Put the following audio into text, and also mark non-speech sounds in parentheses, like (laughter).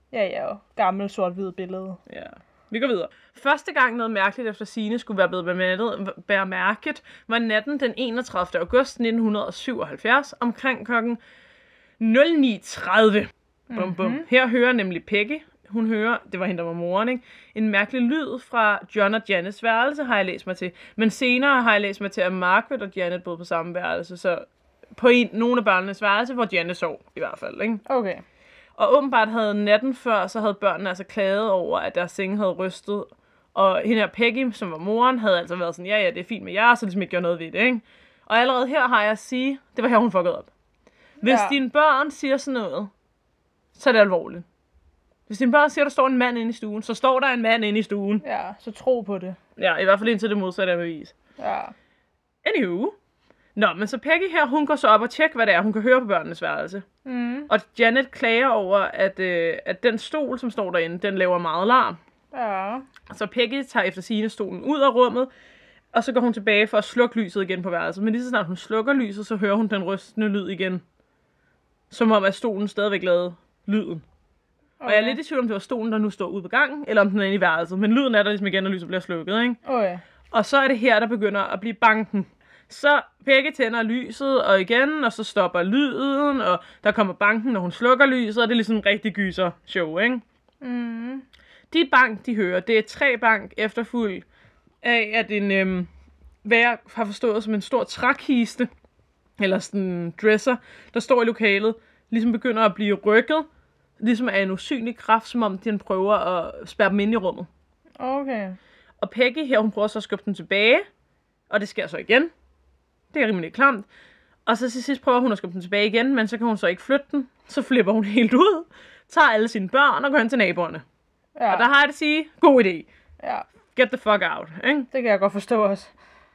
Ja, ja. Jo. Gammel sort-hvid billede. Ja. Vi går videre. Første gang noget mærkeligt efter sine skulle være blevet bemærket, bemærket var natten den 31. august 1977 omkring klokken 09.30. Bum, bum. Mm-hmm. Her hører nemlig Peggy, hun hører, det var hende, der var moren, ikke? en mærkelig lyd fra John og Janets værelse, har jeg læst mig til. Men senere har jeg læst mig til, at Margaret og Janet boede på samme værelse, så på en, nogle af børnenes værelse, hvor Janet sov i hvert fald. Ikke? Okay. Og åbenbart havde natten før, så havde børnene altså klaget over, at deres senge havde rystet. Og hende her Peggy, som var moren, havde altså været sådan, ja ja, det er fint med jer, så ligesom ikke gjorde noget ved det, ikke? Og allerede her har jeg at sige, det var her, hun fuckede op. Hvis Ja. ja. dine børn siger sådan noget, så er det alvorligt. Hvis dine børn siger, der står en mand inde i stuen, så står der en mand inde i stuen. Ja, så tro på det. Ja, i hvert fald indtil det modsatte er bevis. Ja. Anywho. Nå, men så Peggy her, hun går så op og tjekker, hvad det er, hun kan høre på børnenes værelse. Mm. Og Janet klager over, at, øh, at den stol, som står derinde, den laver meget larm. Ja. Så Peggy tager efter sine stolen ud af rummet, og så går hun tilbage for at slukke lyset igen på værelset. Men lige så snart hun slukker lyset, så hører hun den rystende lyd igen. Som om, at stolen stadigvæk lavede lyden. Okay. Og jeg er lidt i tvivl, om det var stolen, der nu står ude på gangen, eller om den er inde i værelset. Men lyden er der ligesom igen, og lyset bliver slukket, ikke? Okay. Og så er det her, der begynder at blive banken. Så Peggy tænder lyset, og igen, og så stopper lyden, og der kommer banken, når hun slukker lyset, og det er ligesom en rigtig gyser show, ikke? Mm. De bank, de hører, det er tre bank efterfulgt af, at en, øhm, hvad jeg har forstået som en stor trækiste, eller sådan en dresser, der står i lokalet, ligesom begynder at blive rykket, ligesom af en usynlig kraft, som om den prøver at spærre dem ind i rummet. Okay. Og Peggy her, hun prøver så at skubbe den tilbage. Og det sker så igen. Det er rimelig klamt. Og så til sidst prøver hun at skubbe den tilbage igen, men så kan hun så ikke flytte den. Så flipper hun (laughs) helt ud, tager alle sine børn og går hen til naboerne. Ja. Og der har jeg det at sige, god idé. ja. Get the fuck out. Ikke? Det kan jeg godt forstå også.